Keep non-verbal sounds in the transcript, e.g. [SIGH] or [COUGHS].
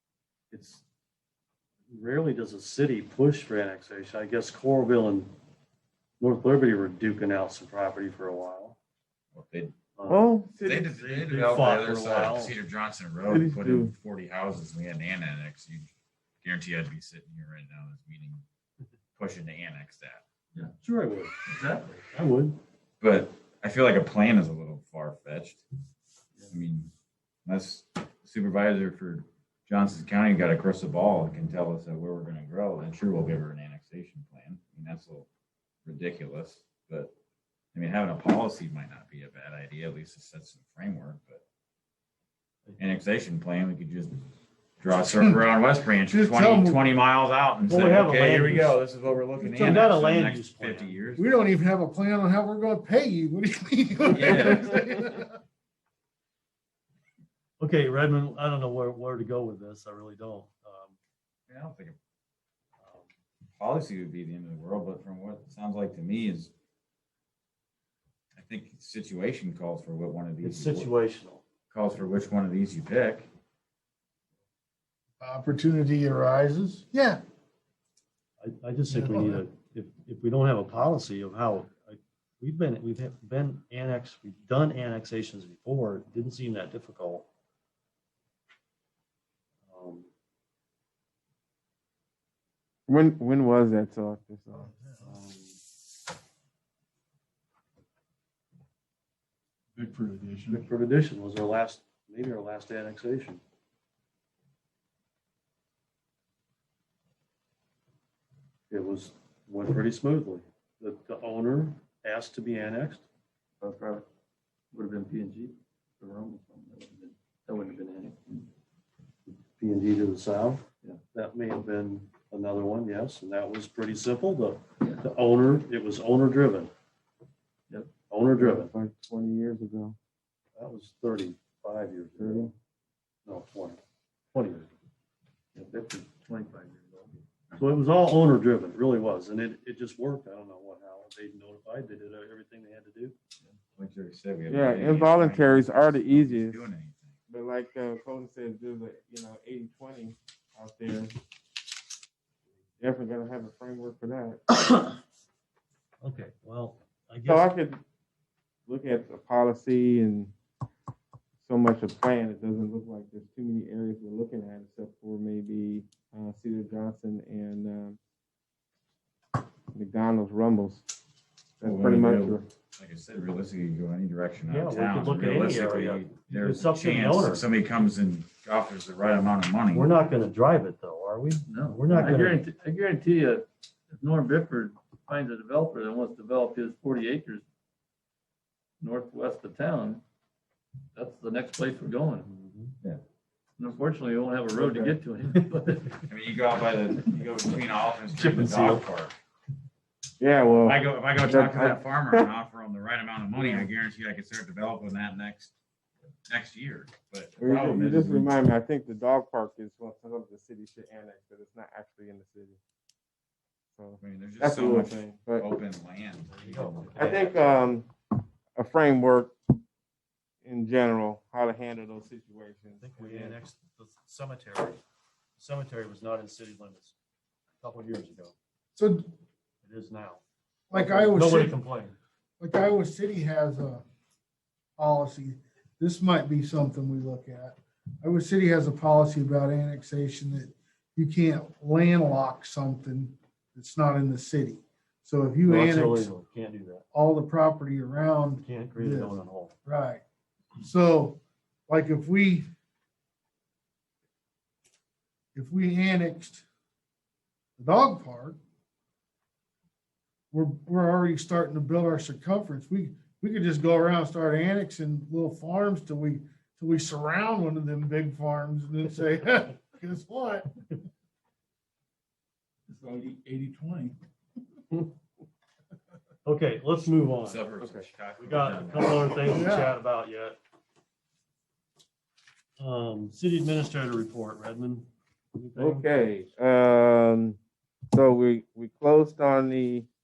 It's rarely does a city push for annexation. I guess Coralville and North Liberty were duking out some property for a while. Well, They, Um, Oh. Well, they They de- did- they they developed the fought for other a side of while. Cedar Johnson Road, Cities put in do. forty houses, we had an annex, you guarantee I'd be sitting here right now, this meeting, pushing to annex that. Sure I would. Exactly. I would. But I feel like a plan is a little far fetched. I mean, unless supervisor for Johnson County got across the ball and can tell us that where we're gonna grow, then sure, we'll give her an annexation plan. I mean, that's a little ridiculous, but, I mean, having a policy might not be a bad idea, at least it sets some framework, but annexation plan, we could just draw a circle around West Branch, Just tell 20 them- 20 miles out and Well, say, we have a okay, here land we use- go, this is what we're looking at. So we got a land use plan. Fifty years. we don't even have a plan on how we're gonna pay you. What do you mean? [LAUGHS] [LAUGHS] Yeah. Okay, Redmond, I don't know where, where to go with this. I really don't. Um, I don't think a policy would be the end of the world, but from what it sounds like to me is, I think situation calls for what one of It's these, you- situational. calls for which one of these you pick. Opportunity arises. Yeah. I, I just think we need a, if, if we don't have a policy of how, like, we've been, we've had- been annexed, we've done annexations before, it didn't seem that difficult. Um, When when was that talk? This uh, um, Big for addition. Bickford Addition was our last, maybe our last annexation. It was, went pretty smoothly. The, the owner asked to be annexed. That Uh, probably would have been P and G, the Rome, that wouldn't have been annexed. P and D to the south. Yeah. That may have been another one, yes, and that was pretty simple, the, the owner, it was owner driven. Yep. Owner driven, like twenty years ago. that was thirty-five years ago, Thirty? no, twenty, twenty years. ago. Yeah, that's twenty-five years old. So it was all owner driven, it really was, and it, it just worked, I don't know what, how, they notified, they did everything they had to do. Like Jerry said, we have. Yeah, any- involuntaries are the easiest. Doing anything. But like uh, Colton says, there's a you know 80-20 out there. Definitely gotta have a framework for that. [COUGHS] Okay, well, I So I could look at the policy and so much a plan. It doesn't look like there's too many areas we're looking at, except for maybe uh, Cedar Johnson and um, McDonald's Rumbles. That's Well, pretty we much. know- your- Like I said, realistically, you go any direction Yeah, we out of could town. look at any Realistically, area. There's It's a up to the chance owner. if somebody comes and offers the right amount of money. We're not gonna drive it though, are we? No. We're not I gonna- guarantee, I guarantee you, if Norm Bifford finds a developer that wants to develop his forty acres northwest of town, that's the next place we're going. Mm-hmm. And unfortunately, we won't have a road to get to him, [LAUGHS] but I mean, you go out by the, you go between Alton Street and the Chip and dog park. Yeah, well. If I go, if I go Oh. That- talk to I- that farmer and offer him the right amount of money, I guarantee I could start developing that next, next year. But the You just- problem You is, just we- remind me, I think the dog park is what some of the city should annex, but it's not actually in the city. So I mean, there's just that's so another much Oh, thing, but open land. I think, um, a framework in general, how to handle those situations. I think we and annexed the cemetery. Cemetery was not in city limits a couple of years ago. So It is now. like Iowa Nobody City, complained. like Iowa City has a policy. This might be something we look at. Iowa City has a policy about annexation that you can't landlock something that's not in the city. So if you No, it's annex illegal. Can't do that. all the property around Can't create a Yes. donut hole. Right. So, like if we, if we annexed the dog park, we're, we're already starting to build our circumference. We, we could just go around, and start annexing little farms till we, till we surround one of them big farms and then say, [LAUGHS] guess what? It's only eighty, twenty. Okay, let's move on. Suburbs of Okay. Chicago. We got a couple other things to Yeah. chat about yet. Um, city administrator report, Redmond. anything? Okay, um, so we, we closed on the,